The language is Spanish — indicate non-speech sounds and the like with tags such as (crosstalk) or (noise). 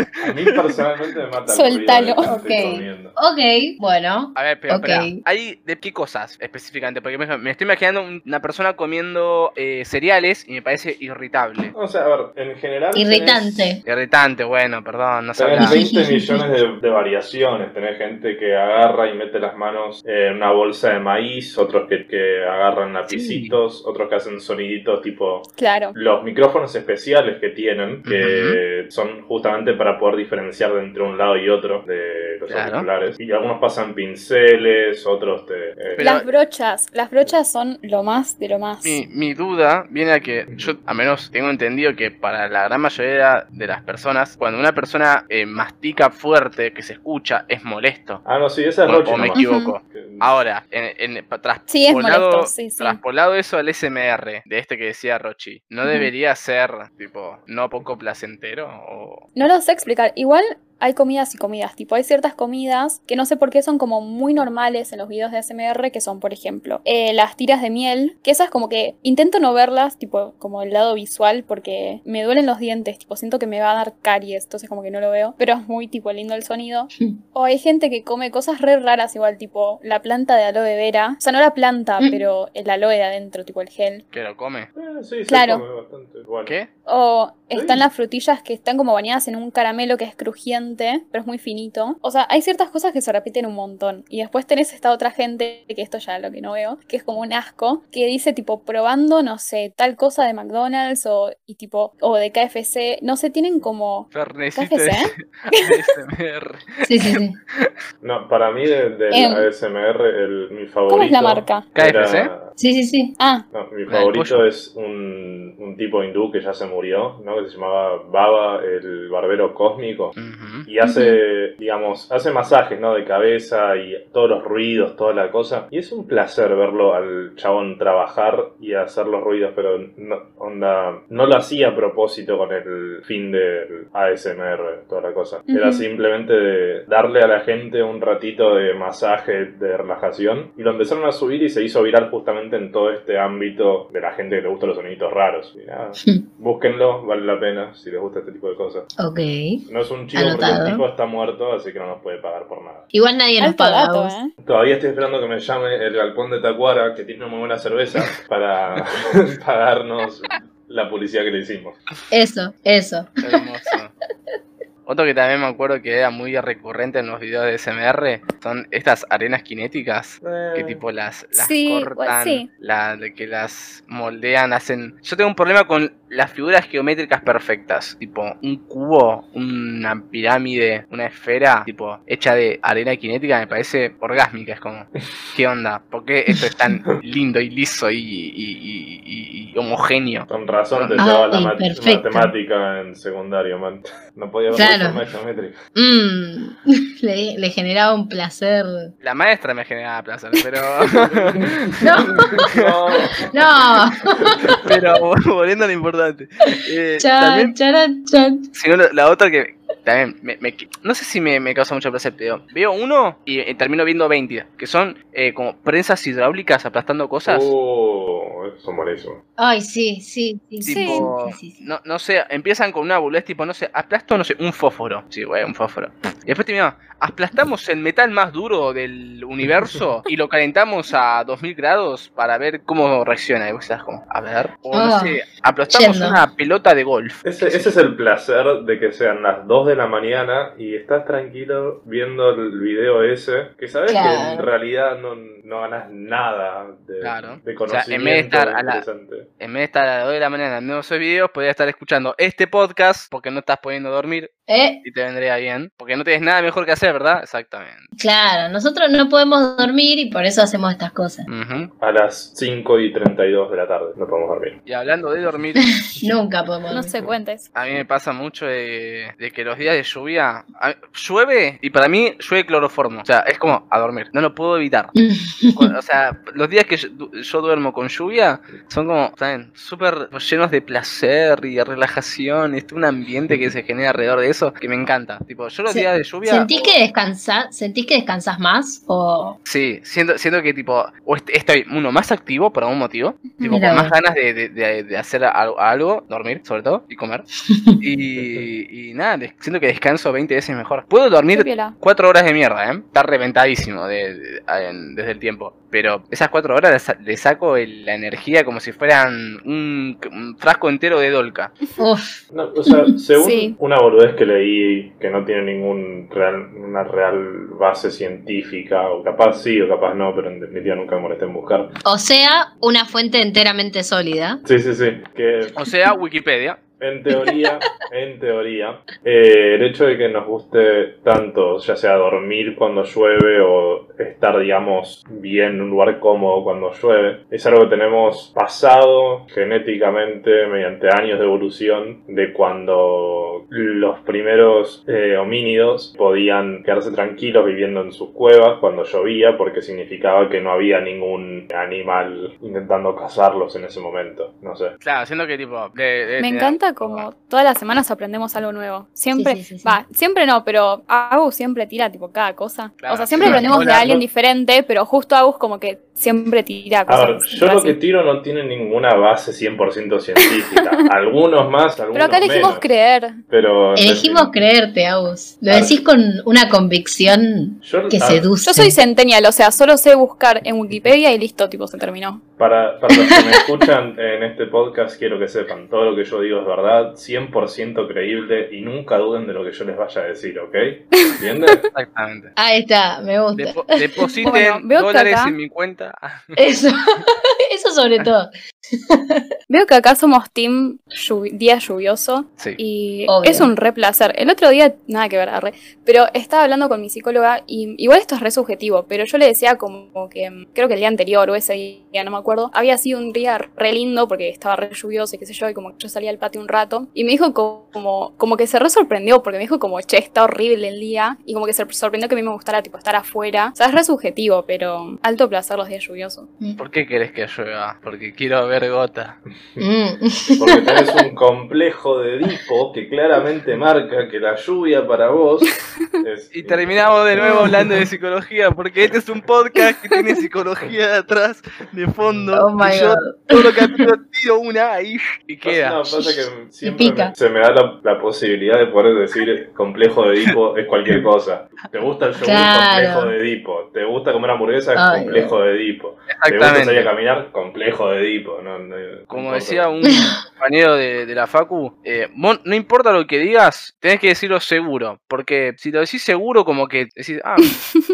A mí personalmente me mata. Soltalo. El ruido de gente Ok. comiendo. Ok, bueno. A ver, pero Ok. espera, ¿hay de qué cosas específicamente? Porque me, me estoy imaginando un- una persona comiendo eh, cereales y me parece irritable. O sea, a ver, en general. Irritante. Irritante, bueno, perdón, no sé Tenés hablar. Hola. 20 millones de, de variaciones. Tenés gente que agarra y mete las manos en una bolsa de maíz, otros que, que agarran lapicitos, otros que hacen soniditos tipo Claro. los micrófonos especiales que tienen, que son justamente para poder diferenciar de entre un lado y otro de los Claro. auriculares. Y algunos pasan pinceles, otros te. eh, Pero- las brochas, las brochas son lo más de lo más. Mi, mi duda viene a que yo a menos tengo entendido que para la gran mayoría de las personas, cuando una persona eh, mastica fuerte, que se escucha, es molesto. Ah, no, sí, esa O, es Rochi o me nomás. equivoco. Que- Ahora, en, en- pa- Sí, es traspolado, molesto, sí, sí. traspolado eso al SMR, de este que decía Rochi, ¿no Ujú. debería ser, tipo, no poco placentero? O... No lo sé explicar. Igual hay comidas y comidas. Tipo, hay ciertas comidas que no sé por qué son como muy normales en los videos de ASMR, que son, por ejemplo, eh, las tiras de miel, que esas como que intento no verlas, tipo, como el lado visual, porque me duelen los dientes, tipo, siento que me va a dar caries, entonces como que no lo veo, pero es muy, tipo, lindo el sonido. O hay gente que come cosas re raras igual, tipo, la planta de aloe vera. O sea, no la planta, Mm. pero el aloe de adentro, tipo el gel. ¿Que lo come? Eh, sí, se Claro. come bastante. Bueno. ¿Qué? O están Sí. las frutillas que están como bañadas en un caramelo que es crujiente, pero es muy finito. O sea, hay ciertas cosas que se repiten un montón. Y después tenés esta otra gente, que esto ya lo que no veo, que es como un asco, que dice tipo probando, no sé, tal cosa de McDonald's o, y tipo, o de KFC. No sé, tienen (laughs) como... Fernecito KFC, (laughs) SMR. (laughs) Sí, sí, sí. No, para mí de- del Em. ASMR, el, mi favorito. ¿Cómo es la marca? era- Sí, sí, sí. Ah, no, mi La del favorito pollo. es un, un tipo hindú que ya se murió, ¿no? Que se llamaba Baba, el barbero cósmico. Ujú. Y hace, digamos, hace masajes, ¿no? De cabeza y todos los ruidos, toda la cosa. Y es un placer verlo al chabón trabajar y hacer los ruidos, pero no, onda, no lo hacía a propósito con el fin del ASMR, toda la cosa. Era Ujú. simplemente de darle a la gente un ratito de masaje, de relajación. Y lo empezaron a subir y se hizo viral justamente justamente en todo este ámbito de la gente que le gusta los soniditos raros. Y nada, búsquenlo, vale la pena si les gusta este tipo de cosas. (laughs) Ok. No es un chivo porque Anotado. el tipo está muerto, así que no nos puede pagar por nada. Igual nadie nos Alto paga. a dato, vos. ¿eh? Todavía estoy esperando que me llame el galpón de Tacuara, que tiene muy (laughs) buena cerveza, para (laughs) pagarnos la publicidad que le hicimos. Eso, eso. Hermoso. Otro que también me acuerdo que era muy recurrente en los videos de SMR son estas arenas cinéticas. Que Eh, tipo las, las Sí, bueno, cortan, sí. la- de que las moldean, hacen... Yo tengo un problema con las figuras geométricas perfectas. Tipo, un cubo, una pirámide, una esfera, tipo, hecha de arena cinética, me parece orgásmica. Es como, ¿qué onda? ¿Por qué esto es tan lindo y liso y, y- y- y- y homogéneo? Con razón te Ah, llevaba la y mat- perfecto. matemática en secundario, man. No podía ver Claro. la forma geométrica. Mm, (laughs) le, le generaba un placer. (laughs) La maestra me generaba placer, pero... No, No. no. Pero (laughs) volviendo a lo importante. Eh, Chan, también, charan, chan. si no, la- la otra que también me, me- no sé si me, me causa mucho placer, pero veo uno y eh, termino viendo 20, que son eh, como prensas hidráulicas aplastando cosas. Oh, esos son buenísimos. Ay, sí, sí, sí. sí, Tipo, sí, sí, sí. no, no sé, empiezan con una boludez tipo, no sé, aplasto, no sé, un fósforo. Sí, güey, un fósforo. Y después terminaba, aplastamos el metal más duro del universo y lo calentamos a 2000 grados para ver cómo reacciona. Y vos estás como, a ver, o no Ah, sé, aplastamos yendo. una pelota de golf. Ese, ese es el placer de que sean las 2 de la mañana y estás tranquilo viendo el video ese, que sabes que en Claro. realidad no, no ganas nada de, Claro. de O sea, conocimiento en vez de estar a la- interesante. En vez de estar a las 2 de la mañana en nuevos videos, podría estar escuchando este podcast porque no estás pudiendo dormir Eh, y te vendría bien. Porque no tienes nada mejor que hacer, ¿verdad? Exactamente. claro, nosotros no podemos dormir y por eso hacemos estas cosas. Ujú. A las 5 y 32 de la tarde, no podemos dormir. Y hablando de dormir, Nunca podemos No dormir. se cuentes. a mí me pasa mucho de, de que los días de lluvia a- llueve y para mí llueve cloroformo. O sea, es como a dormir. No lo puedo evitar. Mm. Cu- O sea, los días que yo, du- yo duermo con lluvia son como, ¿saben? Súper llenos de placer y de relajación. Es un ambiente que se genera alrededor de eso que me encanta. Tipo, yo los Se- días de lluvia. ¿Sentís que, descansa, ¿Sentís que descansas más? ¿O Sí, siento, siento que tipo, o est- estoy uno más activo por algún (laughs) motivo, tipo Mira con más vos. ganas de, de- de- de hacer al- algo, dormir sobre todo, y (laughs) comer. Y, y nada, des- siento que descanso 20 veces mejor. Puedo Qué dormir piola. 4 horas de mierda, ¿eh? Está reventadísimo de- de- a- en- desde el tiempo. Pero esas 4 horas le sa- le saco el- la energía como si fueran un, un frasco entero de dolca. Uf, No, o sea, según Sí. una boludez que leí que no tiene ningún real, una real base científica, o capaz sí o capaz no, pero en definitiva nunca me molesté en buscar. o sea, una fuente enteramente sólida. Sí, sí, sí, que O (laughs) sea, Wikipedia. En teoría, (laughs) en teoría, eh, el hecho de que nos guste tanto, ya sea dormir cuando llueve o estar, digamos, bien en un lugar cómodo cuando llueve, es algo que tenemos pasado genéticamente mediante años de evolución de cuando los primeros eh, homínidos podían quedarse tranquilos viviendo en sus cuevas cuando llovía porque significaba que no había ningún animal intentando cazarlos en ese momento. No sé. Claro, siento que tipo... de- de- Me de- encanta como todas las semanas aprendemos algo nuevo. Siempre, Sí, sí, sí, sí. va, siempre no, pero Agus siempre tira tipo cada cosa. Claro. o sea, siempre Sí, aprendemos de hola, alguien no- diferente, pero justo Agus como que siempre tira A cosas. ver, yo lo así. que tiro no tiene ninguna base 100% (laughs) científica. Algunos más, algunos Pero acá elegimos menos. creer. Pero Elegimos creerte, Agus. Lo decís con una convicción Yo- ah, que Ah. a- seduce. Yo soy centennial, o sea, solo sé buscar en Wikipedia y listo, tipo, se terminó. Para, para los que (laughs) me escuchan en este podcast, quiero que sepan, todo lo que yo digo es verdad, 100% creíble y nunca duden de lo que yo les vaya a decir, ¿ok? ¿Entienden? Exactamente. Ah, Ahí está, me gusta. Depo- depositen (laughs) Bueno, veo que dólares acá- en mi cuenta. Ah, Eso, (laughs) eso sobre todo. Veo que acá somos team lluvi- día lluvioso. Sí. Y Obvio. es un re placer. El otro día, nada que ver, arre, pero estaba hablando con mi psicóloga y igual esto es re subjetivo, pero yo le decía como que mm, creo que el día anterior o ese día, no me acuerdo, había sido un día re lindo porque estaba re lluvioso y qué sé yo, y como que yo salía al patio un rato y me dijo como, como que se re sorprendió porque me dijo como, che, está horrible el día y como que se sorprendió que a mí me gustara tipo estar afuera. O sea, es re subjetivo, pero alto placer los días lluviosos. ¿Por qué querés que llueva? Porque quiero beber gota. Mm. Porque tenés un complejo de Edipo que claramente marca que la lluvia para (laughs) vos es- Y terminamos de nuevo hablando de psicología, porque este es un podcast que tiene psicología atrás, de fondo. (laughs) Oh my y yo god. todo capítulo tiro una ahí y Pasa- queda. No, pasa (laughs) que siempre pica. me- se me da la, la posibilidad de poder decir complejo de Edipo es cualquier cosa. ¿Te gusta el yogur? Claro. Complejo de Edipo. ¿Te gusta comer hamburguesa? Ay, complejo de Edipo. ¿Te gusta salir a Exactamente. caminar? Complejo de Edipo. No, no- no Como importa. decía un compañero de, de la Facu, eh, mon- no importa lo que digas, tenés que decirlo seguro. Porque si lo decís seguro, como que decís, ah,